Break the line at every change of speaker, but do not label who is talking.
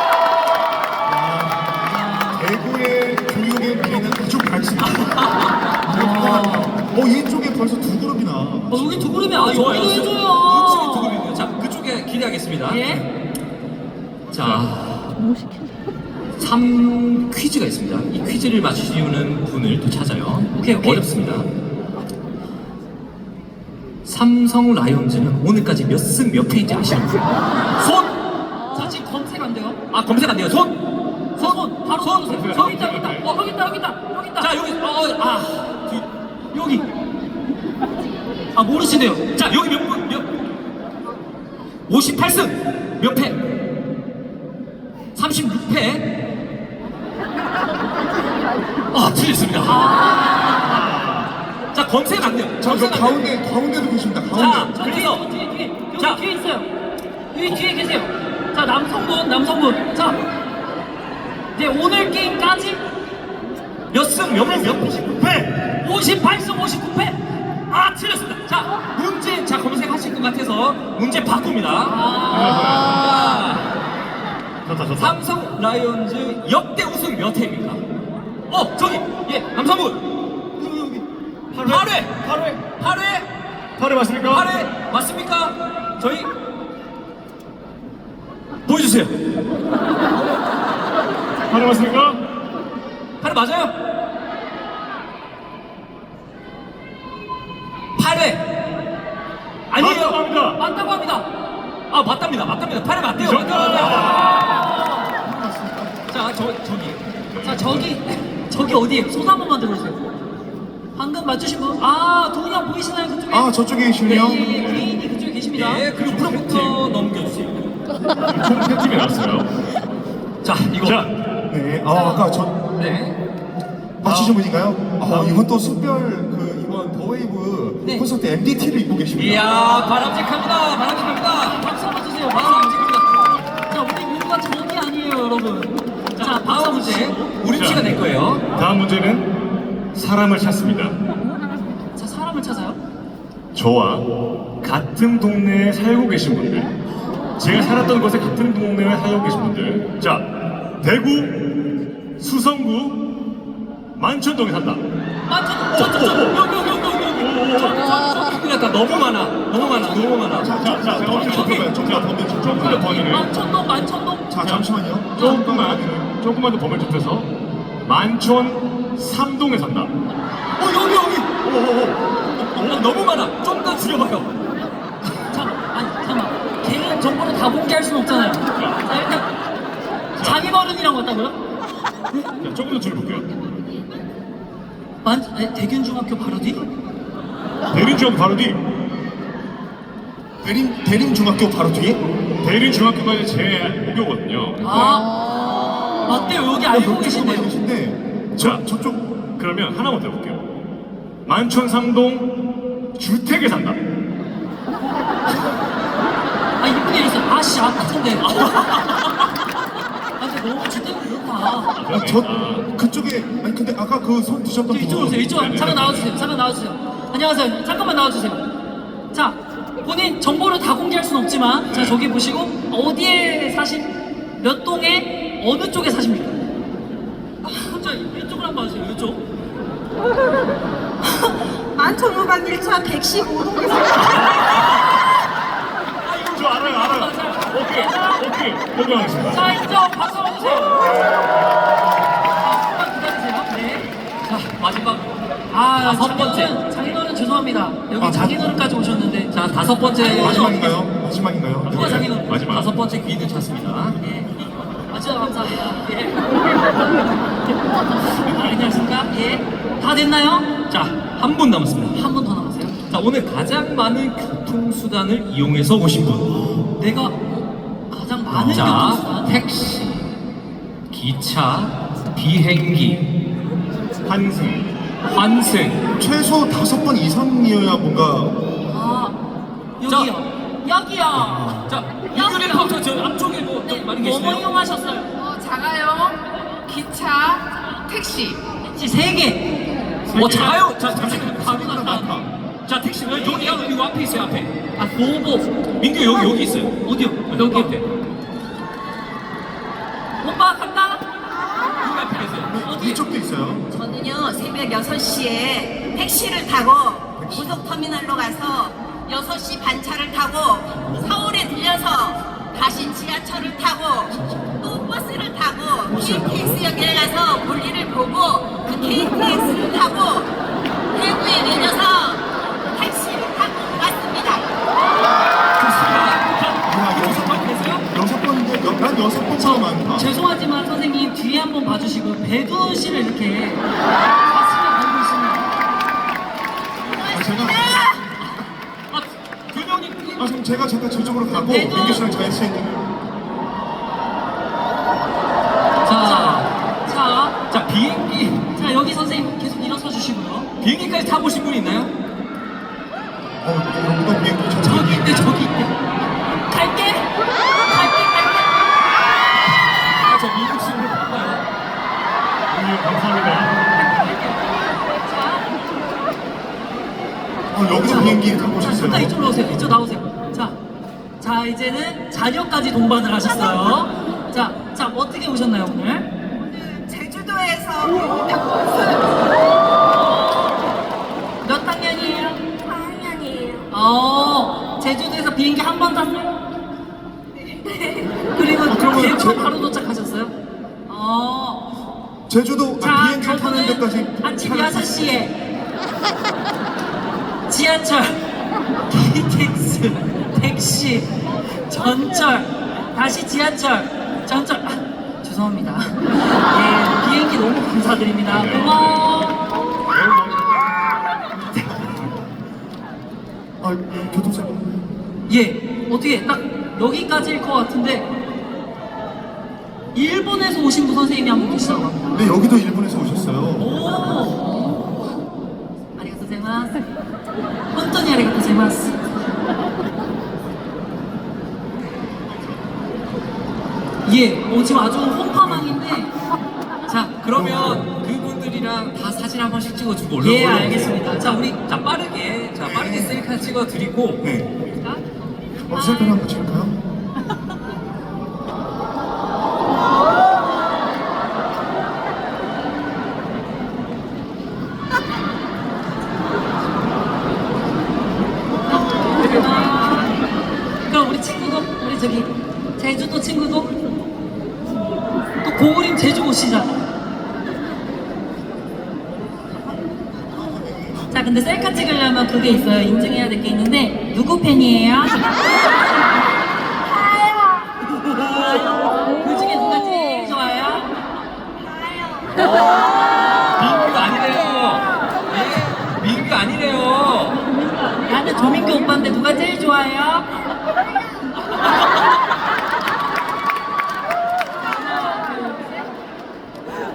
대구의 교육의 미래는 아주 밝습니다. 어 이쪽에 벌써 두 그룹이나.
어, 여기 두 그룹이 아,
아, 좋아요. 이쪽에
해줘요.
두 그룹이네요. 자, 그쪽에 기대하겠습니다.
예.
자, 3 퀴즈가 있습니다. 이 퀴즈를 맞추시는 분을 또 찾아요.
오케이, 오케이.
어렵습니다. 삼성 라이온즈는 오늘까지 몇 승 몇 패인지 아시는 분? 손!
자, 지금 검색 안 돼요?
아, 검색 안 돼요. 손!
손, 손, 바로 손, 손, 여기 있다, 여기 있다. 어, 여기 있다, 여기 있다, 여기 있다.
자, 여기, 어, 어, 아, 뒤,
여기. 아, 모르시네요.
자, 여기 몇 분, 몇, 58승! 몇 패? 36패? 아, 틀렸습니다. 자, 검색 안 돼요.
저, 저
검색 안 돼요.
가운데 가운데도 계십니다.
자,
가운데.
저
그래서
뒤에, 뒤에, 뒤에. 여기
자.
뒤에 있어요. 여기 뒤에 계세요. 자, 남성분, 남성분. 자, 이제 오늘 게임까지
몇 승, 몇 패, 몇 패?
58승 59패.
아, 틀렸습니다. 자, 문제, 자, 검색하실 것 같아서 문제 바꿉니다.
아,
자, 삼성 라이온즈 역대 우승 몇 회입니까? 어, 저기, 예, 남성분. 8회. 8회. 8회.
8회 맞습니까?
8회. 맞습니까? 저희 보여주세요.
8회 맞습니까?
8회 맞아요? 8회. 아니에요.
맞습니다.
맞다고 합니다.
아, 맞답니다. 맞답니다. 8회 맞대요.
정답!
자, 저, 저기.
자, 저기, 어디에? 손한 번만 들어주세요. 방금 맞추신 분. 아, 형 보이시나요? 그쪽에?
아 저쪽에 계시네요.
예, 예, 예. 개인이 그쪽에 계십니다.
예, 그리고 프로부터 넘겨주세요.
총 팀이 나왔어요.
자, 이거.
자,
네. 아 아까 저
네.
맞히신 분인가요? 아 이번 또 숯별 그 이번 더웨이브
네.
콘서트 MDT를 입고 계십니다.
이야, 바람직합니다. 바람직합니다.
박수 한번 주세요. 박수 한번 주세요. 자, 우리 모두가 적이 아니에요, 여러분. 자,
다음 문제. 우리
자.
씨가 낼 거예요.
다음 문제는 사람을 찾습니다.
자, 사람을 찾아요.
저와 같은 동네에 살고 계신 분들, 제가 살았던 곳에 같은 동네에 살고 계신 분들, 자, 대구, 수성구, 만천동에 산다.
맞죠? 저, 저, 저, 여기, 여기, 여기, 여기, 여기. 저, 저, 저.
그러니까 너무 많아. 너무 많아. 너무 많아.
자, 자,
조금만 조금만 더 밀죠.
조금 더 범위를,
만천동, 만천동.
자 잠시만요.
조금만, 조금만 더 범위를 좁혀서 만촌 삼동에 산다.
어, 여기, 여기. 어, 너무 많아. 좀 더 줄여봐요.
자, 아니, 잠깐만. 개인 정보를 다 공개할 수는 없잖아요. 자, 일단. 자기 버른이라고 했다고요?
자, 조금 더 줄여볼게요.
만, 아니, 대균중학교 바로 뒤?
대린중학교 바로 뒤.
대림 대림 중학교 바로 뒤에?
대린중학교가 이제 제 목표거든요.
아, 맞대요. 여기 알고
어,
계신데요.
계신데
자,
저 저쪽
그러면 하나만 더 해볼게요. 만촌 삼동 주택에 산다.
아, 이분이 있어. 아씨, 아파트인데. 아, 근데 너무 진짜 그렇다.
아, 저 그쪽에 아니 근데 아까 그 손 드셨던 분
이쪽으로 오세요. 이쪽 잠깐 나와주세요. 잠깐 나와주세요. 안녕하세요. 잠깐만 나와주세요. 자, 본인 정보를 다 공개할 수는 없지만, 자 저기 보시고 어디에 사신 몇 동에 어느 쪽에 사십니까? 아, 자 이쪽으로 한번 봐주세요. 이쪽.
만천오백 1차 115동에서
저 알아요, 알아요. 오케이, 오케이. 인정하겠습니다.
자 이쪽 박수 한번 주세요. 조금만 기다리세요. 네.
자, 마지막.
아,
다섯 번째.
장인어른, 죄송합니다. 여기
아,
장인어른까지 오셨는데.
자, 다섯 번째.
마지막인가요? 마지막인가요?
누가
네.
장인어른?
마지막.
다섯 번째 귀인을 찾습니다.
예. 감사합니다. 예. 안녕하십니까? 예. 다 됐나요?
자, 한 분 남았습니다.
한 분 더 남았어요.
자, 오늘 가장 많은 교통수단을 이용해서 오신 분.
내가 가장 많은
자,
교통수단.
택시, 기차, 비행기,
환승.
환승.
최소 다섯 번 이상이어야 뭔가
아,
자.
여기요. 여기요.
자, 이규 리포터 저 앞쪽에 많이 계시네요.
이용하셨어요?
어, 자가용, 기차, 택시.
택시 세 개.
어, 자요. 자, 잠시만요.
답이 많다.
자, 택시 어, 여기 여기 앞에 있어요. 앞에.
아, 보보.
민규 여기 여기 있어요.
어디요?
여기 앞에.
오빠 간다.
여기 앞에 계세요.
이쪽도 있어요.
저는요 새벽 6시에 택시를 타고 고속터미널로 가서 6시 반차를 타고 서울에 들려서 다시 지하철을 타고 또 버스를 타고 KTX역에 가서 볼일을 보고 그 KTX를 타고 대구에 내려서 택시를 타고 왔습니다.
야, 여섯 번, 번인데, 여- 난 여섯 번보다 많다.
죄송하지만 선생님 뒤에 한번 봐주시고 배두원 씨를 이렇게 가슴에 걸고 있습니다.
아, 제가,
아, 두 명이
아, 그럼 제가 잠깐 저쪽으로 가고, 민규 씨랑 자연 씨
자, 자,
자 비행기
자 여기 선생님 계속 일어서 주시고요.
비행기까지 타보신 분 있나요?
어, 여기도 비행기 저
저기 있대, 저기 있대. 갈게, 갈게, 갈게.
아 저 미국 친구 봐요.
네, 감사합니다.
어, 여기도 비행기 타고
자,
오셨어요.
잠깐 이쪽으로 오세요. 이쪽 나오세요. 자, 자 이제는 자녀까지 동반을 하셨어요. 자, 자 어떻게 오셨나요 오늘?
제주도에서
몇 학년이에요?
4학년이에요.
어, 제주도에서 비행기 한 번 탔어요? 그리고
아, 그러면
대구
제-
바로 도착하셨어요? 어,
제주도
자,
아, 비행기 타는 데까지
저분은 아침
차를
6시에 지하철, KTX, 택시, 전철, 다시 지하철, 전철. 아, 죄송합니다. 예, 비행기 너무 감사드립니다.
네.
고마워.
아, 교통사
예, 어떻게 딱 여기까지일 것 같은데 일본에서 오신 분 선생님이 한 분 계시다고 합니다.
네, 여기도 일본에서 오셨어요.
오, 아리가토 고자이마스. 혼돈이 아리가토 고자이마스. 예, 어, 지금 아주 홈파망인데. 자,
그러면 그분들이랑 다 사진 한 번씩 찍어주고 올려.
예. 알겠습니다. 자, 우리
자 빠르게 자 빠르게 셀카 찍어드리고
네. 어, 셀카 한번 찍을까요?
그럼 우리 친구도 우리 저기 제주도 친구도 또 고우림 제주 오시잖아. 자 근데 셀카 찍으려면 그게 있어요. 인증해야 될 게 있는데 누구 팬이에요? 그 중에 누가 제일 좋아요?
민규가 아니래요. 예, 민규가 아니래요.
나는 조민규 오빠인데 누가 제일 좋아요?